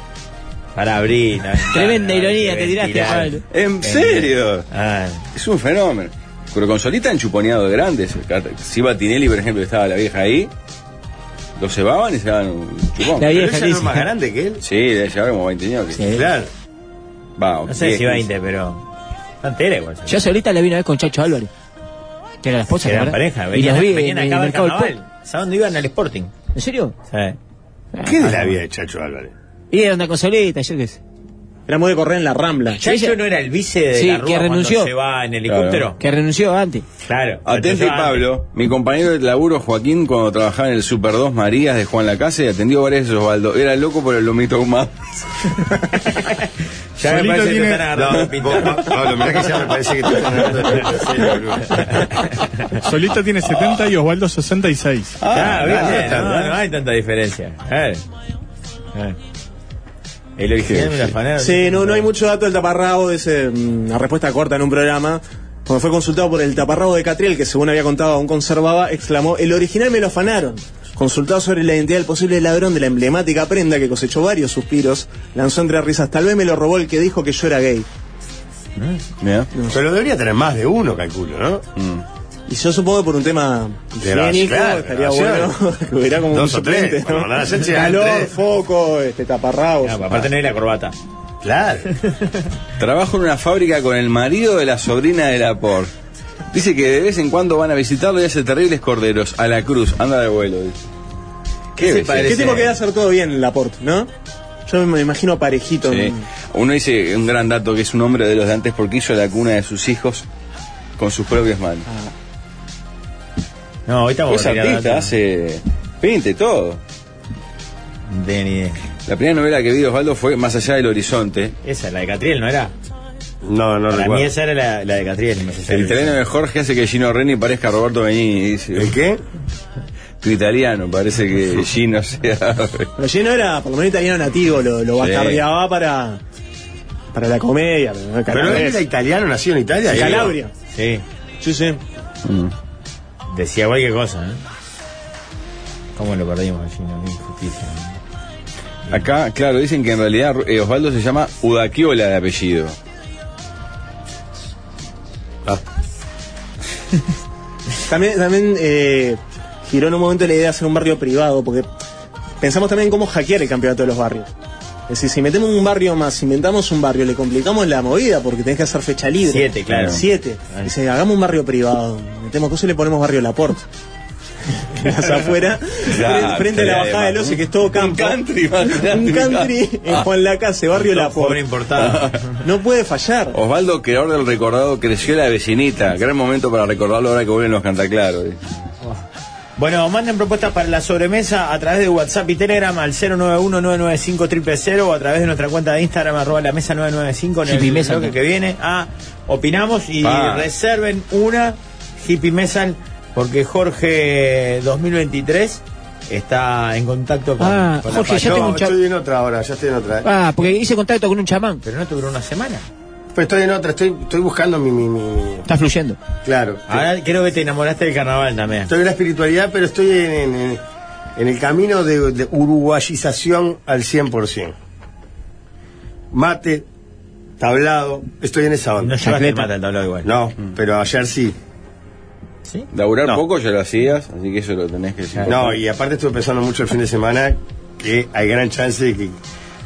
Para abrir. Tremenda ironía te tiraste, Osvaldo. ¿En serio? Ah. Es un fenómeno. Pero con Solita enchuponeado de grandes. Si iba Tinelli, por ejemplo, estaba la vieja ahí, lo cebaban y se daban un chupón. Pero ella no es más grande que él. Sí, debe llevar como 20 años. Claro. Va, No sé 10, si 20, pero. Pantera igual. Yo solita la vi una vez con Chacho Álvarez. Que era la esposa, Eran ¿verdad? pareja, Y venían, las vi venían en el acá al mercado del carnaval. ¿Sabes dónde iban? Al Sporting. Ah. Pueblo. ¿En serio? ¿Qué de la vida de Chacho Álvarez? Y era una consolita, yo qué sé. Era muy de correr en la Rambla. Chacho no era el vice de Sí, la Rúa que renunció. cuando se va en helicóptero. Que renunció antes. Claro. Atenti Entonces, Pablo, mi compañero de laburo Joaquín cuando trabajaba en el Super 2 Marías de Juan Lacase atendió varias veces Osvaldo. Era loco por el lomito ahumado. Ya me Solito parece que te tiene- están agarrando No, la pinta. Pablo, mirá que ya me parece que te están hablando de Ah, en serio, boludo. Solita tiene 70 y Osvaldo 66. Ah, Ah, viste, no, no, está bien. no hay tanta diferencia. A ver. A ver. El original de la fanera. Sí, no, no hay mucho dato del taparrabo de ese, mm, la respuesta corta en un programa. Cuando fue consultado por el taparrabo de Catriel, que según había contado aún conservaba, exclamó, el original me lo afanaron. Consultado sobre la identidad del posible ladrón de la emblemática prenda que cosechó varios suspiros, lanzó entre risas, tal vez me lo robó el que dijo que yo era gay. Pero debería tener más de uno, calculo, ¿no? Mm. Y yo supongo que por un tema De la- higiénico, claro, estaría grabación. bueno que hubiera como Dos un o tres, suplente, cuando mandan a hacer, llegan Calor, tres. Ah, foco, este taparrabos. Aparte no hay la corbata. Claro. Trabajo en una fábrica con el marido de la sobrina de la por. Dice que de vez en cuando van a visitarlo y hace terribles corderos. A la cruz, anda de vuelo. dice. ¿Qué, belleza. tipo que debe hacer todo bien Laporte, no? Yo me imagino parejito. Sí. ¿no? Uno dice un gran dato que es un hombre de los de antes porque hizo la cuna de sus hijos con sus propias manos. Ah, No, hoy estamos Es artista, hace pinta y todo. De ni idea. La primera novela que vi de Osvaldo fue Más allá del horizonte. Esa, la de Catriel, ¿no era? No, no Para recuerdo. mí esa era la, la de Catriel. no sé si El era italiano de Jorge hace que Gino Reni parezca Roberto Benigni. dice. ¿El qué? Tu italiano, parece que Gino sea. Pero Gino era, por lo menos, italiano nativo, lo, lo bastardeaba para, para la comedia. Pero, Pero él era italiano, nacido en Italia. De y- Calabria. Sí. Sí, sí. Decía cualquier cosa, ¿eh? ¿Cómo lo perdimos allí? No, Qué injusticia. ¿no? Acá, claro, dicen que en realidad eh, Osvaldo se llama Udaquiola de apellido. Ah. También, también eh, giró en un momento la idea de hacer un barrio privado, porque pensamos también en cómo hackear el campeonato de los barrios. Es decir, si metemos un barrio más, si inventamos un barrio, le complicamos la movida porque tenés que hacer fecha libre. Siete, claro. Siete. Dice, hagamos un barrio privado, metemos cosas y le ponemos barrio Laporte. Las afuera, Claro, Ah, frente, frente a la claro, bajada del además, ocio, que es todo campo. country, imagínate, Un mirá. country en Juan Lacase, barrio Pobre Laporte. importado. No puede fallar. Osvaldo, creador del recordado, creció la vecinita. Gran momento para recordarlo ahora que vuelven los cantaclaros. eh. Bueno, manden propuestas para la sobremesa a través de WhatsApp y Telegram al 091-995-000 o a través de nuestra cuenta de Instagram arroba la mesa 995 en Hippie el Mesal. bloque que viene. Ah, opinamos y Pa. reserven una hippie mesal porque Jorge 2023 está en contacto con, Ah, con la Jorge, paz. ya No, tengo un chap- estoy en otra ahora, ya estoy en otra. ¿eh? Ah, porque hice contacto con un chamán. Pero no te duró una semana. Pero Pues estoy en otra, estoy, estoy buscando mi, mi, mi- Está fluyendo. Claro. Ahora Ah, creo que te enamoraste del carnaval también. Estoy en la espiritualidad, pero estoy en, en- en- en el camino de, de uruguayización al 100%. Mate, tablado, estoy en esa No onda. llevaste el mata al tablado igual. Mm. No, pero ayer sí. Laburar No. poco ya lo hacías, así que eso lo tenés que decir. No, y aparte estuve pensando mucho el fin de semana que hay gran chance de que